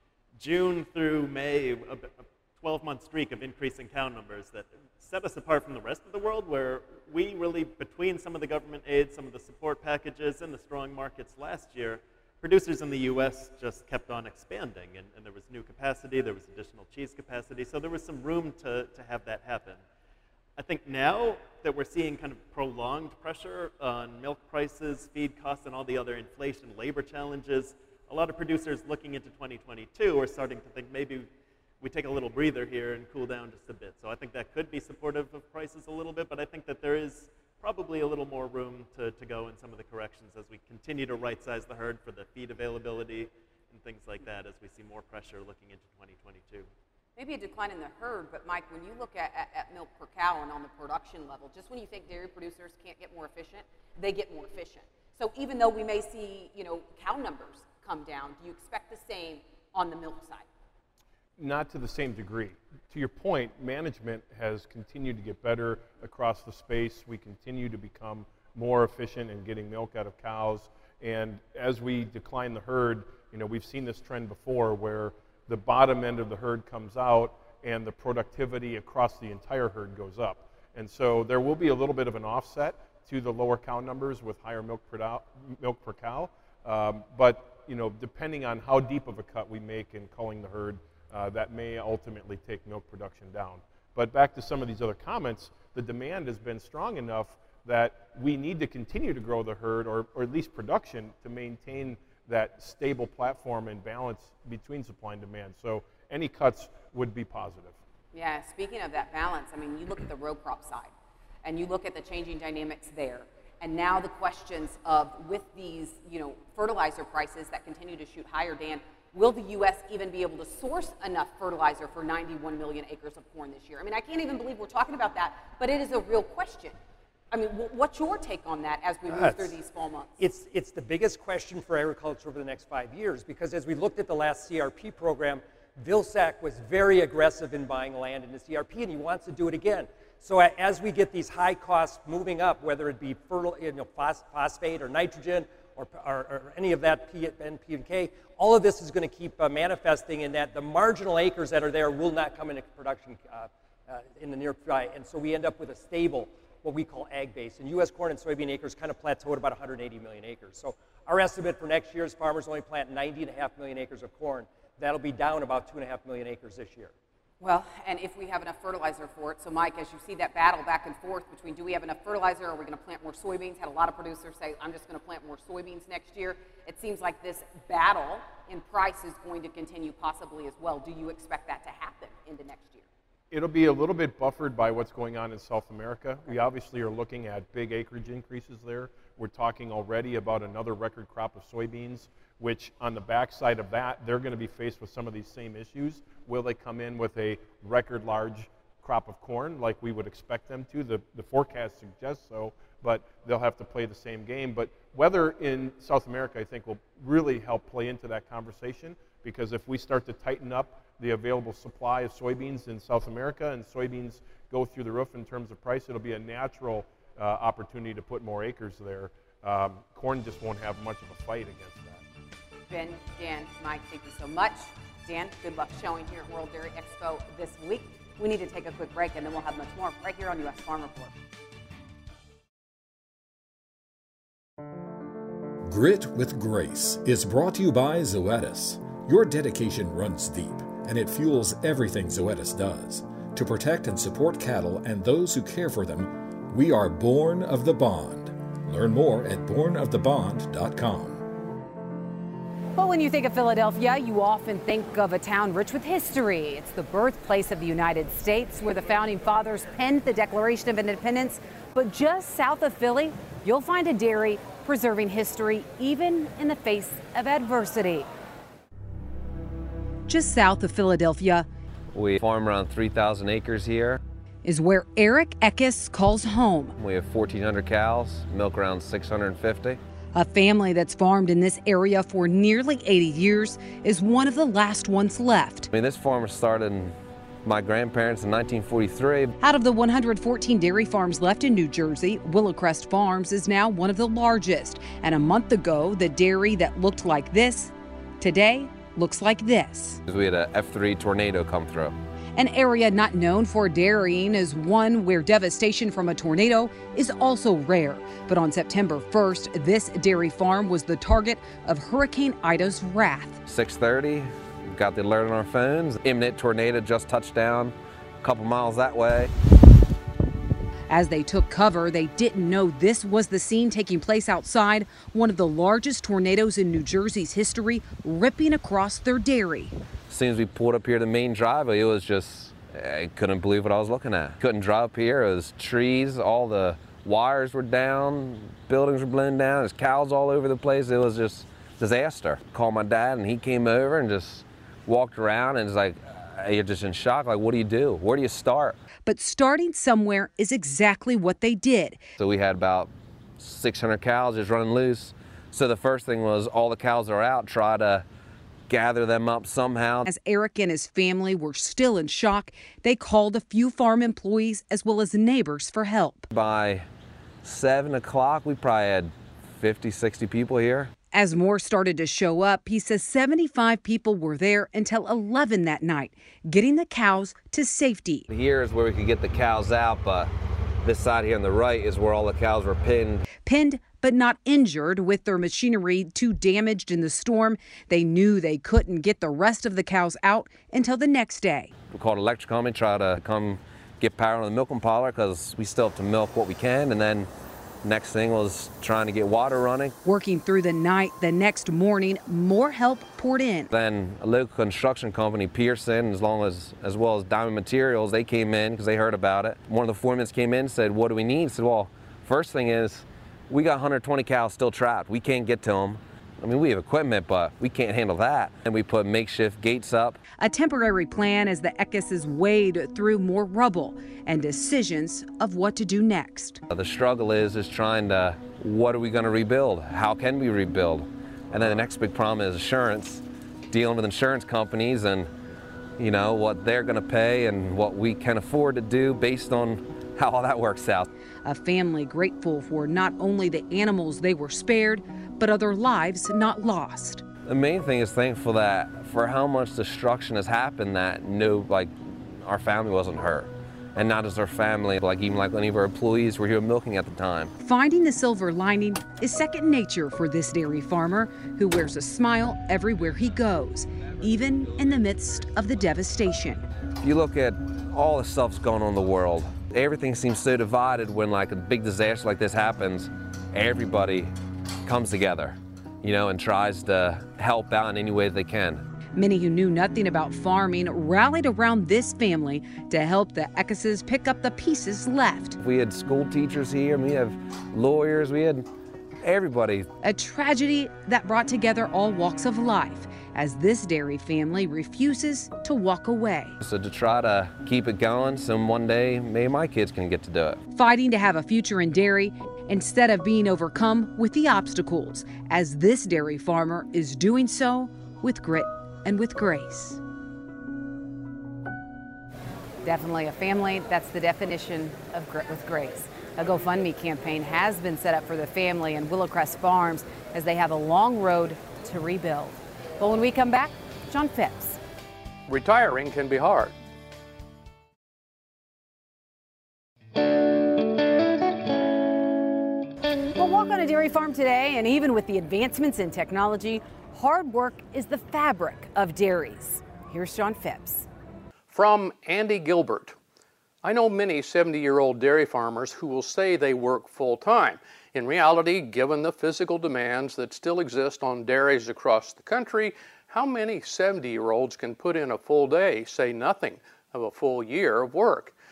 June through May a, a 12 month streak of increasing cow numbers that set us apart from the rest of the world, where we really, between some of the government aid, some of the support packages, and the strong markets last year, producers in the US just kept on expanding, and, and, there was new capacity, there was additional cheese capacity, so there was some room to, to have that happen. I think now that we're seeing kind of prolonged pressure on milk prices, feed costs, and all the other inflation, labor challenges, a lot of producers looking into 2022 are starting to think maybe we take a little breather here and cool down just a bit. So I think that could be supportive of prices a little bit, but I think that there is probably a little more room to, to go in some of the corrections as we continue to right size the herd for the feed availability and things like that as we see more pressure looking into 2022. Maybe a decline in the herd, but Mike, when you look at, at, at, milk per cow and on the production level, just when you think dairy producers can't get more efficient, they get more efficient. So even though we may see, you know, cow numbers come down, do you expect the same on the milk side? Not to the same degree. To your point, management has continued to get better across the space. We continue to become more efficient in getting milk out of cows. And as we decline the herd, you know, we've seen this trend before where the bottom end of the herd comes out and the productivity across the entire herd goes up. And so there will be a little bit of an offset to the lower cow numbers with higher milk per, milk per cow. Um, but, you know, depending on how deep of a cut we make in culling the herd, uh, that may ultimately take milk production down. But back to some of these other comments, the demand has been strong enough that we need to continue to grow the herd or, or at least production to maintain that stable platform and balance between supply and demand. So any cuts would be positive. Yeah, speaking of that balance, I mean, you look at the row crop side and you look at the changing dynamics there. And now the questions of with these, you know, fertilizer prices that continue to shoot higher, Dan, Will the U.S. even be able to source enough fertilizer for 91 million acres of corn this year? I mean, I can't even believe we're talking about that, but it is a real question. I mean, what's your take on that as we move through these fall months? It's, it's the biggest question for agriculture over the next five years because as we looked at the last CRP program, Vilsack was very aggressive in buying land in the CRP and he wants to do it again. So as we get these high costs moving up, whether it be fertile, you know, phosphate or nitrogen or, or, or any of that P, N, P, and K, all of this is going to keep uh, manifesting in that the marginal acres that are there will not come into production uh, uh, in the near future. And so we end up with a stable, what we call ag base. And U.S. corn and soybean acres kind of plateau at about 180 million acres. So our estimate for next year is farmers only plant 90 and a half million acres of corn. That'll be down about 2.5 million acres this year. Well, and if we have enough fertilizer for it. So, Mike, as you see that battle back and forth between do we have enough fertilizer are we going to plant more soybeans? Had a lot of producers say, I'm just going to plant more soybeans next year. It seems like this battle in price is going to continue possibly as well. Do you expect that to happen into next year? It'll be a little bit buffered by what's going on in South America. We obviously are looking at big acreage increases there. We're talking already about another record crop of soybeans, which on the backside of that, they're going to be faced with some of these same issues. Will they come in with a record large crop of corn like we would expect them to? The, the forecast suggests so, but they'll have to play the same game. But weather in South America, I think, will really help play into that conversation because if we start to tighten up the available supply of soybeans in South America and soybeans go through the roof in terms of price, it'll be a natural uh, opportunity to put more acres there. Um, corn just won't have much of a fight against that. Ben, Dan, Mike, thank you so much. Dan, good luck showing here at World Dairy Expo this week. We need to take a quick break and then we'll have much more right here on U.S. Farm Report. Grit with Grace is brought to you by Zoetis. Your dedication runs deep, and it fuels everything Zoetis does. To protect and support cattle and those who care for them, we are born of the bond. Learn more at bornofthebond.com. Well, when you think of Philadelphia, you often think of a town rich with history. It's the birthplace of the United States, where the founding fathers penned the Declaration of Independence. But just south of Philly, you'll find a dairy preserving history even in the face of adversity. Just south of Philadelphia We farm around 3,000 acres here. is where Eric Eckes calls home. We have 1,400 cows, milk around 650. A family that's farmed in this area for nearly 80 years is one of the last ones left. I mean, this farm started in my grandparents in 1943. Out of the 114 dairy farms left in New Jersey, Willowcrest Farms is now one of the largest. And a month ago, the dairy that looked like this today looks like this. We had a F3 tornado come through. An area not known for dairying is one where devastation from a tornado is also rare. But on September 1st, this dairy farm was the target of Hurricane Ida's wrath. 6:30, got the alert on our phones. Imminent tornado just touched down, a couple miles that way. As they took cover, they didn't know this was the scene taking place outside one of the largest tornadoes in New Jersey's history, ripping across their dairy. As soon as we pulled up here to main driveway, it was just I couldn't believe what I was looking at. Couldn't drive up here. It was trees, all the wires were down, buildings were blown down, there's cows all over the place. It was just disaster. Called my dad and he came over and just walked around and was like, uh, you're just in shock. Like, what do you do? Where do you start? But starting somewhere is exactly what they did. So we had about 600 cows just running loose. So the first thing was all the cows are out, try to gather them up somehow. As Eric and his family were still in shock, they called a few farm employees as well as neighbors for help. By seven o'clock, we probably had 50, 60 people here. As more started to show up, he says 75 people were there until 11 that night, getting the cows to safety. Here is where we could get the cows out, but this side here on the right is where all the cows were pinned. Pinned but not injured with their machinery too damaged in the storm. They knew they couldn't get the rest of the cows out until the next day. We called electric and try to come get power on the milking parlor because we still have to milk what we can. And then next thing was trying to get water running. Working through the night, the next morning, more help poured in. Then a local construction company, Pearson, as long as as well as Diamond Materials, they came in because they heard about it. One of the foremen came in and said, "What do we need?" I said, "Well, first thing is we got 120 cows still trapped. We can't get to them. I mean, we have equipment, but we can't handle that. And we put makeshift gates up. A temporary plan as the Eckeses wade through more rubble and decisions of what to do next. Uh, the struggle is is trying to what are we going to rebuild? How can we rebuild? And then the next big problem is insurance, dealing with insurance companies and you know what they're going to pay and what we can afford to do based on how all that works out. A family grateful for not only the animals they were spared, but other lives not lost. The main thing is thankful that for how much destruction has happened that no like our family wasn't hurt. And not just our family, like even like any of our employees were here milking at the time. Finding the silver lining is second nature for this dairy farmer who wears a smile everywhere he goes, even in the midst of the devastation. You look at all the stuff's going on in the world. Everything seems so divided when like a big disaster like this happens. Everybody comes together, you know, and tries to help out in any way they can. Many who knew nothing about farming rallied around this family to help the Eckeses pick up the pieces left. We had school teachers here, we have lawyers, we had everybody. A tragedy that brought together all walks of life as this dairy family refuses to walk away. So to try to keep it going, so one day maybe my kids can get to do it. Fighting to have a future in dairy instead of being overcome with the obstacles, as this dairy farmer is doing so with grit and with grace. Definitely a family. That's the definition of grit with grace. A GoFundMe campaign has been set up for the family and Willowcrest Farms as they have a long road to rebuild. But when we come back, John Phipps. Retiring can be hard. We'll walk on a dairy farm today, and even with the advancements in technology, hard work is the fabric of dairies. Here's John Phipps. From Andy Gilbert. I know many 70 year old dairy farmers who will say they work full time. In reality, given the physical demands that still exist on dairies across the country, how many 70 year olds can put in a full day, say nothing of a full year of work?